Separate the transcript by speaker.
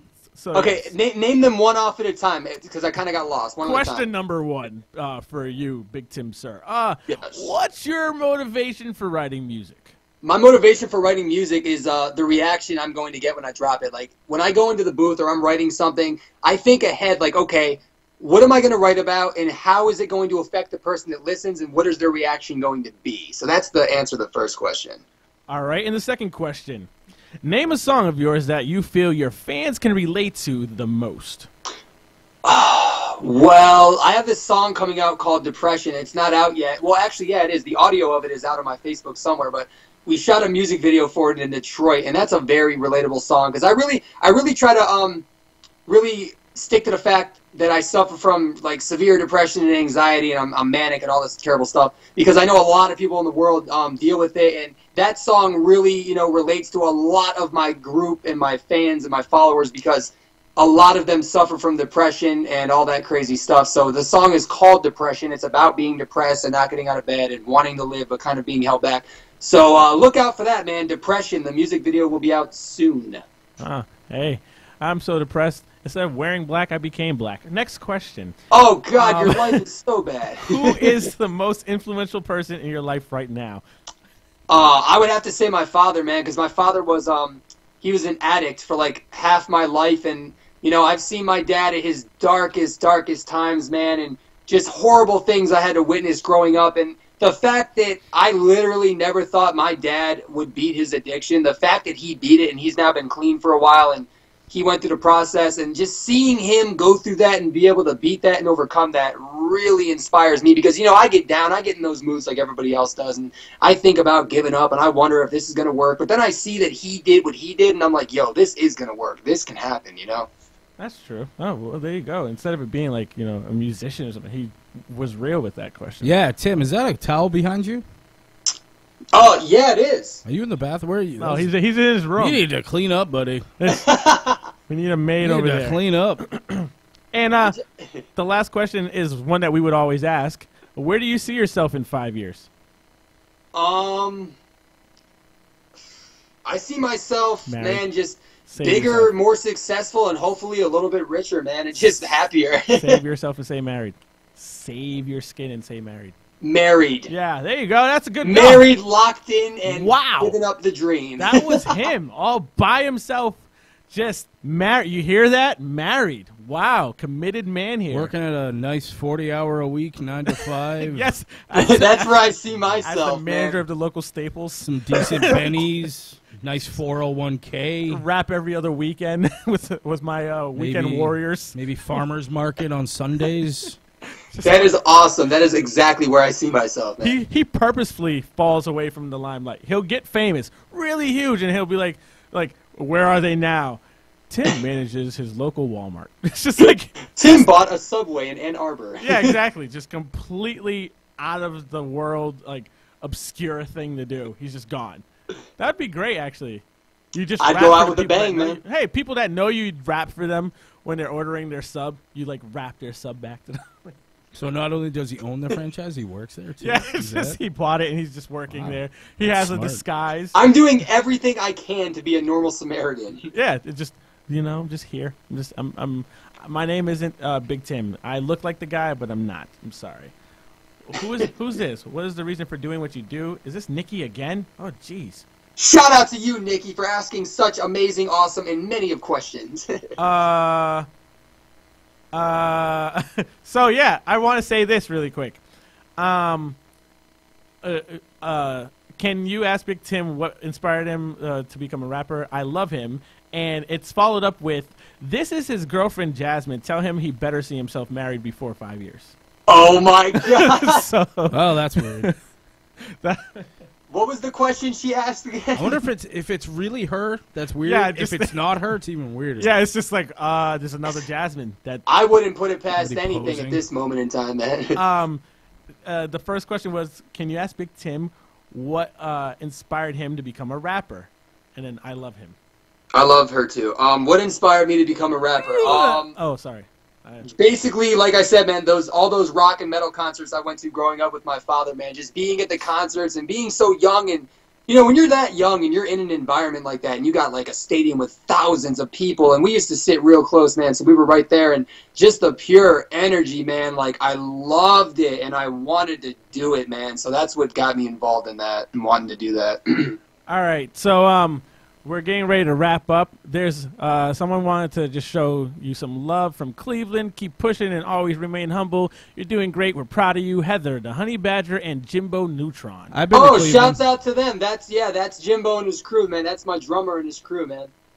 Speaker 1: So
Speaker 2: Okay, na- name them one off at a time because I kind of got lost. One at a
Speaker 1: Question
Speaker 2: time.
Speaker 1: number one uh, for you, Big Tim, sir. Uh,
Speaker 2: Yes.
Speaker 1: What's your motivation for writing music?
Speaker 2: My motivation for writing music is uh, the reaction I'm going to get when I drop it. Like when I go into the booth or I'm writing something, I think ahead. Like, okay, what am I going to write about, and how is it going to affect the person that listens, and what is their reaction going to be? So that's the answer to the first question.
Speaker 1: All right, and the second question. Name a song of yours that you feel your fans can relate to the most.
Speaker 2: Well, I have this song coming out called Depression. It's not out yet. Well, actually, yeah, it is. The audio of it is out on my Facebook somewhere, but we shot a music video for it in Detroit, and that's a very relatable song because I really, I really try to um, really stick to the fact that I suffer from like severe depression and anxiety, and I'm, I'm manic and all this terrible stuff because I know a lot of people in the world um, deal with it, and that song really, you know, relates to a lot of my group and my fans and my followers because a lot of them suffer from depression and all that crazy stuff. So the song is called Depression. It's about being depressed and not getting out of bed and wanting to live, but kind of being held back. So uh, look out for that, man. Depression. The music video will be out soon.
Speaker 1: Ah, hey, I'm so depressed. Instead of wearing black, I became black. Next question.
Speaker 2: Oh God, your
Speaker 1: Um,
Speaker 2: life is so bad.
Speaker 1: Who is the most influential person in your life right now?
Speaker 2: Uh, I would have to say my father, man, because my father was um he was an addict for like half my life, and you know I've seen my dad at his darkest, darkest times, man, and just horrible things I had to witness growing up, and the fact that I literally never thought my dad would beat his addiction, the fact that he beat it and he's now been clean for a while, and he went through the process, and just seeing him go through that and be able to beat that and overcome that really inspires me because you know I get down, I get in those moods like everybody else does, and I think about giving up, and I wonder if this is gonna work. But then I see that he did what he did, and I'm like, yo, this is gonna work. This can happen, you know.
Speaker 1: That's true. Oh, well, there you go. Instead of it being like you know a musician or something, he was real with that question.
Speaker 3: Yeah, Tim, is that a towel behind you?
Speaker 2: Oh yeah, it is.
Speaker 3: Are you in the bath? Where are you?
Speaker 1: No, he's he's in his room.
Speaker 3: You need to clean up, buddy.
Speaker 1: we need a maid
Speaker 3: You
Speaker 1: over
Speaker 3: need to
Speaker 1: there.
Speaker 3: clean up.
Speaker 1: And uh, the last question is one that we would always ask: Where do you see yourself in five years?
Speaker 2: Um, I see myself,
Speaker 1: Married.
Speaker 2: man, just
Speaker 1: Save
Speaker 2: bigger,
Speaker 1: yourself.
Speaker 2: more successful, and hopefully a little bit richer, man, and just happier.
Speaker 1: Save yourself and stay married. Save your skin and stay married.
Speaker 2: Married.
Speaker 1: Yeah, there you go. That's a good goal.
Speaker 2: Married, locked in, and
Speaker 1: Wow.
Speaker 2: living up the dream.
Speaker 1: That was him, all by himself, just married. You hear that? Married. Wow, committed man here.
Speaker 3: Working at a nice 40 hour a week, 9 to 5.
Speaker 1: Yes,
Speaker 2: That's where I see
Speaker 1: as
Speaker 2: myself,
Speaker 1: the manager
Speaker 2: man.
Speaker 1: of the local Staples.
Speaker 3: Some decent bennies. Nice 401k.
Speaker 1: Rap every other weekend with with my uh, weekend
Speaker 3: Maybe-
Speaker 1: warriors.
Speaker 3: Maybe farmer's market on Sundays.
Speaker 2: That is awesome. That is exactly where I see myself, man.
Speaker 1: He he purposefully falls away from the limelight. He'll get famous, really huge, and he'll be like, like, where are they now? Tim manages his local Walmart. It's just like,
Speaker 2: Tim bought a Subway in Ann Arbor.
Speaker 1: yeah, exactly. Just completely out of the world, like obscure thing to do. He's just gone. That'd be great, actually. You just
Speaker 2: I'd
Speaker 1: rap
Speaker 2: go
Speaker 1: for
Speaker 2: out with a bang, man.
Speaker 1: you- Hey, people that know you, you'd rap for them when they're ordering their sub. You like rap their sub back to them.
Speaker 3: So not only does he own the franchise, he works there too.
Speaker 1: yeah, it's just
Speaker 3: that-
Speaker 1: he bought it and he's just working
Speaker 3: Wow.
Speaker 1: there. He
Speaker 3: That's
Speaker 1: has
Speaker 3: smart.
Speaker 1: a disguise.
Speaker 2: I'm doing everything I can to be a normal Samaritan.
Speaker 1: yeah, it just you know, I'm just here. I'm just I'm I'm my name isn't uh, Big Tim. I look like the guy, but I'm not. I'm sorry. Who is who's this? What is the reason for doing what you do? Is this Nikki again? Oh jeez.
Speaker 2: Shout out to you, Nikki, for asking such amazing, awesome, and many of questions.
Speaker 1: Uh uh so yeah, I want to say this really quick. Um uh, uh can you ask Big Tim what inspired him uh, to become a rapper? I love him. And it's followed up with, "This is his girlfriend Jasmine. Tell him he better see himself married before five years."
Speaker 2: Oh my god!
Speaker 1: so
Speaker 3: Oh, that's weird.
Speaker 2: what was the question she asked again?
Speaker 3: I wonder if it's if it's really her. That's weird.
Speaker 1: Yeah,
Speaker 3: if it's not her, it's even weirder.
Speaker 1: yeah, it's just like, uh, there's another Jasmine that
Speaker 2: I wouldn't put it past anything
Speaker 3: posing.
Speaker 2: at this moment in time, man.
Speaker 1: um, uh, the first question was, can you ask Big Tim what uh, inspired him to become a rapper? And then I love him.
Speaker 2: I love her too. Um, what inspired me to become a rapper? Um,
Speaker 1: oh, sorry.
Speaker 2: Basically, like I said, man, those all those rock and metal concerts I went to growing up with my father, man, just being at the concerts and being so young and you know, when you're that young and you're in an environment like that and you got like a stadium with thousands of people and we used to sit real close, man, so we were right there and just the pure energy, man, like I loved it and I wanted to do it, man. So that's what got me involved in that and wanting to do that.
Speaker 1: all right, so um, we're getting ready to wrap up. There's uh, someone wanted to just show you some love from Cleveland. Keep pushing and always remain humble. You're doing great. We're proud of you, Heather, the Honey Badger, and Jimbo Neutron.
Speaker 3: I've been
Speaker 2: oh,
Speaker 3: Cleveland.
Speaker 2: shouts out to them. That's yeah, that's Jimbo and his crew, man. That's my drummer and his crew, man.